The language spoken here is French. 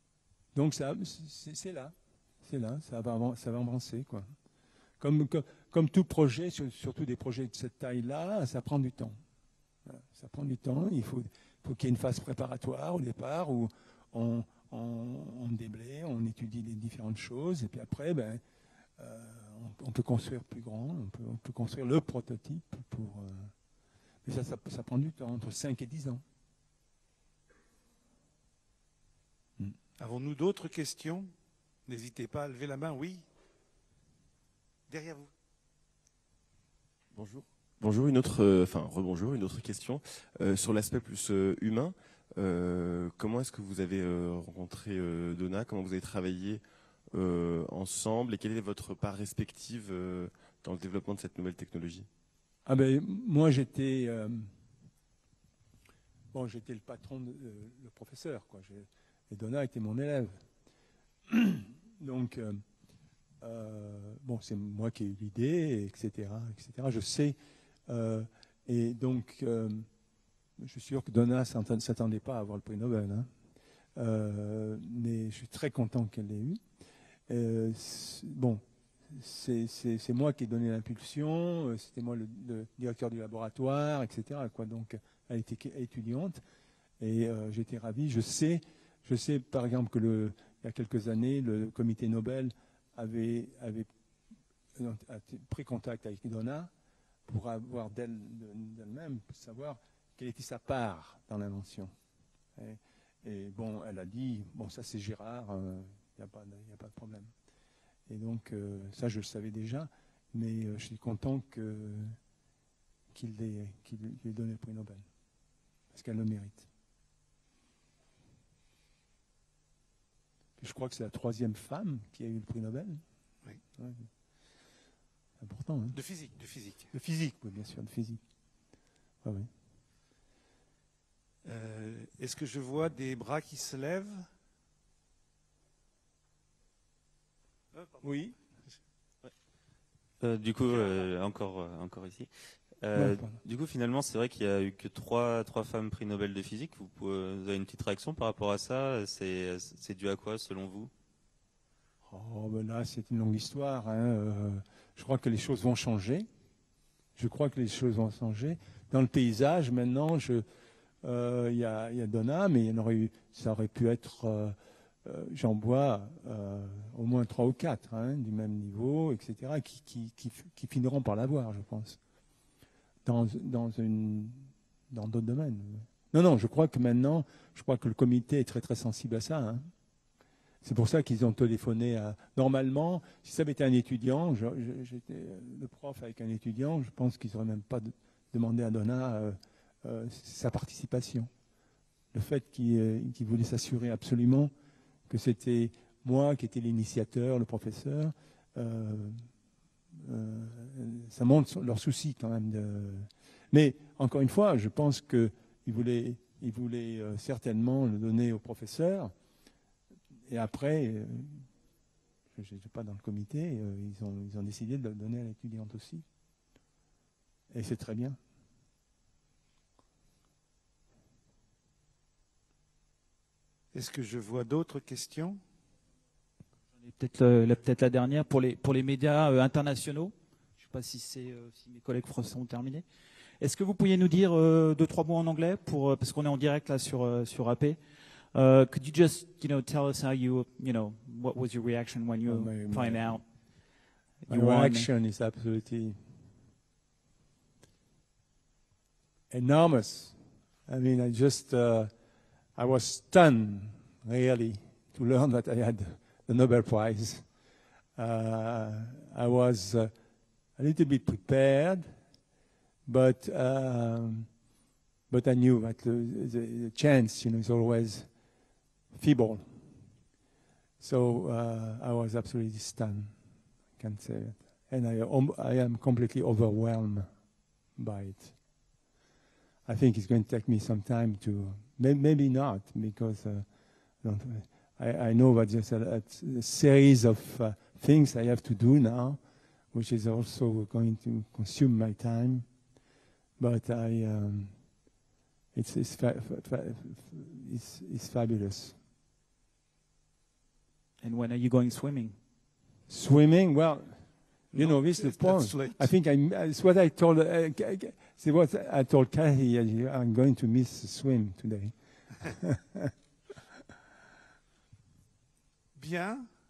Donc ça, c'est là c'est là, ça va, ça va avancer. Quoi. Comme, comme, tout projet, surtout des projets de cette taille-là, ça prend du temps. Ça prend du temps, il faut, qu'il y ait une phase préparatoire au départ où on, on, déblait, on étudie les différentes choses, et puis après, ben, euh, on, peut construire plus grand, on peut, on peut construire le prototype pour. Euh, mais ça, ça, ça, prend du temps, entre 5 et 10 ans. Avons-nous d'autres questions? N'hésitez pas à lever la main, oui. Derrière vous. Bonjour. Bonjour, une autre, euh, enfin rebonjour, une autre question euh, sur l'aspect plus euh, humain. comment est-ce que vous avez rencontré Donna? Comment vous avez travaillé ensemble? Et quelle est votre part respective dans le développement de cette nouvelle technologie? Ah ben moi j'étais bon j'étais le patron, le professeur quoi. Et Donna était mon élève. Donc, euh, euh, bon, c'est moi qui ai eu l'idée, etc., etc. Je sais. Euh, et donc, je suis sûr que Donna ne s'attendait pas à avoir le prix Nobel. Hein. mais je suis très content qu'elle l'ait eu. bon, c'est moi qui ai donné l'impulsion, c'était moi le, directeur du laboratoire, etc. Donc, elle était étudiante et j'étais ravi. Je sais, je sais par exemple que le, il y a quelques années, le comité Nobel avait, pris contact avec Donna pour avoir d'elle-même, savoir quelle était sa part dans l'invention. Et, bon, elle a dit, bon, ça c'est Gérard, il euh, n'y a, pas de problème. Et donc, euh, ça je le savais déjà, mais euh, je suis content qu'il ait, ait donné le prix Nobel, parce qu'elle le mérite. Je crois que c'est la troisième femme qui a eu le prix Nobel. Oui. important. Hein. De physique, de physique. De physique, oui, bien sûr, de physique. Ah oui. Euh, Est-ce que je vois des bras qui se lèvent? Oui. Euh, du coup, euh, encore, euh, encore ici. Euh, du coup, finalement, c'est vrai qu'il y a eu que trois, trois femmes prix Nobel de physique. Vous, pouvez- vous avez une petite réaction par rapport à ça? C'est dû à quoi, selon vous? Oh, ben là, c'est une longue histoire. hein. Euh, je crois que les choses vont changer. Je crois que les choses vont changer. Dans le paysage, maintenant, euh, il y, a, il y a Donna, mais y en aurait eu, ça aurait pu être, j'en euh, au moins trois ou quatre hein, du même niveau, etc., qui, qui, qui, qui finiront par l'avoir, je pense, dans, dans, une, dans d'autres domaines. Non, non, je crois que maintenant, je crois que le comité est très très sensible à ça. hein. C'est pour ça qu'ils ont téléphoné à. Normalement, si ça avait été un étudiant, j'étais le prof avec un étudiant, je pense qu'ils n'auraient même pas de- demandé à Donna euh, euh, sa participation. Le fait qu'il euh, qu'il voulait s'assurer absolument que c'était moi qui étais l'initiateur, le professeur, euh, ça montre leur souci quand même. De... Mais encore une fois, je pense qu'il voulait, il voulait euh, certainement le donner au professeur. Et après, euh, je n'étais pas dans le comité, euh, ils, ont, ils ont décidé de le donner à l'étudiante aussi. Et c'est très bien. Est-ce que je vois d'autres questions? Peut-être la, dernière pour les, pour les médias euh, internationaux. Je ne sais pas si, euh, si mes collègues français ont terminé. Est-ce que vous pourriez nous dire euh, deux, trois mots en anglais pour, parce qu'on est en direct là sur, sur AP. Uh, could you just, you know, tell us how you, you know, what was your reaction when you Oh, find my- out? My you won? reaction is absolutely enormous. I mean, I just, uh, I was stunned, really, to learn that I had the Nobel Prize. Uh, I was uh, a little bit prepared, but um, but I knew that the, the, the chance, you know, is always feeble. So uh, I was absolutely stunned I can say it. And I, um, I am completely overwhelmed by it. I think it's going to take me some time to, may, maybe not, because uh, don't, I, I know that there's a, a series of uh, things I have to do now, which is also going to consume my time. But I, um, it's, it's, it's, it's fabulous. And when are you going swimming? Swimming, well, you know, this is the point. I think I, it's what I told. Uh, see what I told Kathy. uh, I'm going to miss the swim today. Bien.